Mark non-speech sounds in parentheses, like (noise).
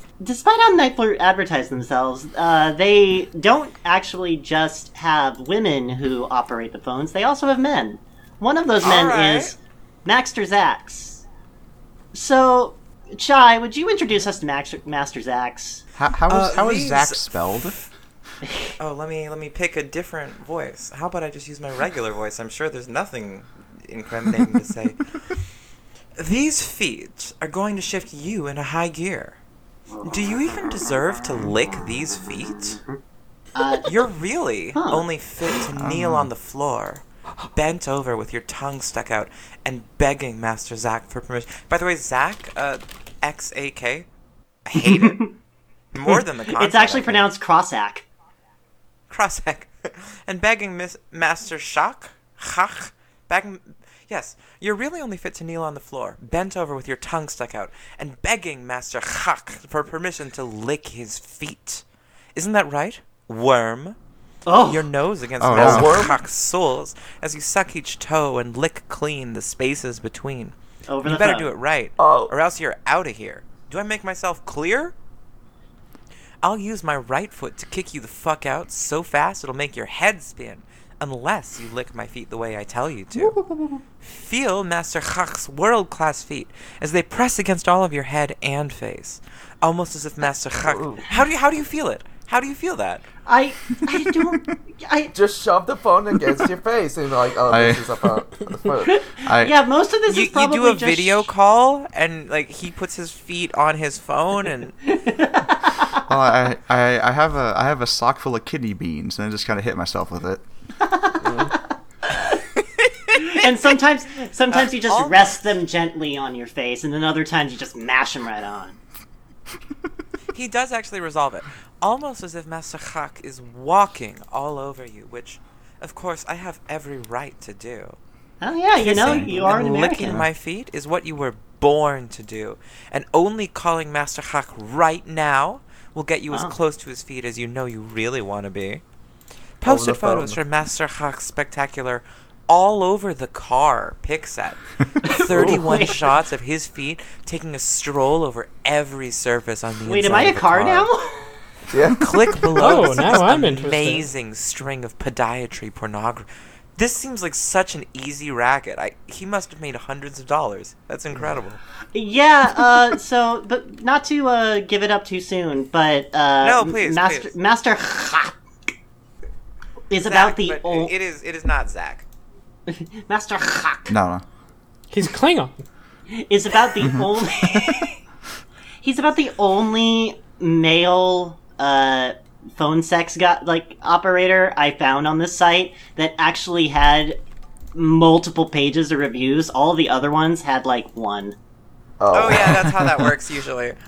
despite how Nightflirt advertise themselves, uh, they don't actually just have women who operate the phones. They also have men. One of those men All right. is Maxter Zax. So, Chai, would you introduce us to Max- Master Zax? How, how is- Uh, how is these- Zach spelled? (laughs) Oh, let me let me pick a different voice. How about I just use my regular voice? I'm sure there's nothing incriminating to say. These feet are going to shift you into high gear. Do you even deserve to lick these feet? You're really only fit to kneel on the floor, bent over with your tongue stuck out, and begging Master Zack for permission. By the way, Zack, uh, X A K, I hate it more than the concept. (laughs) It's actually I think. pronounced Crossack. Crossack, (laughs) and begging Miss Master Shock, Hach, begging. Yes, you're really only fit to kneel on the floor, bent over with your tongue stuck out, and begging Master Hach for permission to lick his feet. Isn't that right, worm? Oh. Your nose against Oh, Master no. Hach's soles as you suck each toe and lick clean the spaces between. Over you the better thumb. do it right, or else you're out of here. Do I make myself clear? I'll use my right foot to kick you the fuck out so fast it'll make your head spin, unless you lick my feet the way I tell you to. Feel Master Chach's world class feet as they press against all of your head and face, almost as if Master Chach. How do you how do you feel it? How do you feel that? I I don't. I just shove the phone against your face and you're like, oh, this I- is a phone. (laughs) I, yeah, most of this you, is probably you do a just video call and like he puts his feet on his phone and Well, Oh, I, I, I have a I have a sock full of kidney beans, and I just kind of hit myself with it. and sometimes (laughs) sometimes you just rest them gently on your face, and then other times you just mash them right on. he does actually resolve it, almost as if Master Chak is walking all over you, which, of course, I have every right to do. Oh yeah, you know Kissing you are an and American. Licking my feet is what you were born to do, and only calling Master Hawk right now will get you as Wow. close to his feet as you know you really want to be. the Posted photos phone. from Master Hawk's spectacular all over the car pick (laughs) set. 31 Ooh. shots of his feet taking a stroll over every surface on the Wait, inside am I a of the car now? Yeah. Click below Oh, (laughs) to see now this I'm interested. amazing string of podiatry pornography. This seems like such an easy racket. I he must have made hundreds of dollars. That's incredible. Yeah, uh, so, but not to uh, give it up too soon, but uh, No, please, Master please. Master Ha is Zach, about the but old It is. It is not Zach. (laughs) Master Ha No, Mm-hmm. no. He's Klingon. is about the only. (laughs) he's about the only male uh, phone sex guy, like operator I found on this site that actually had multiple pages of reviews. All the other ones had like one. Oh, yeah, that's how (laughs) that works usually.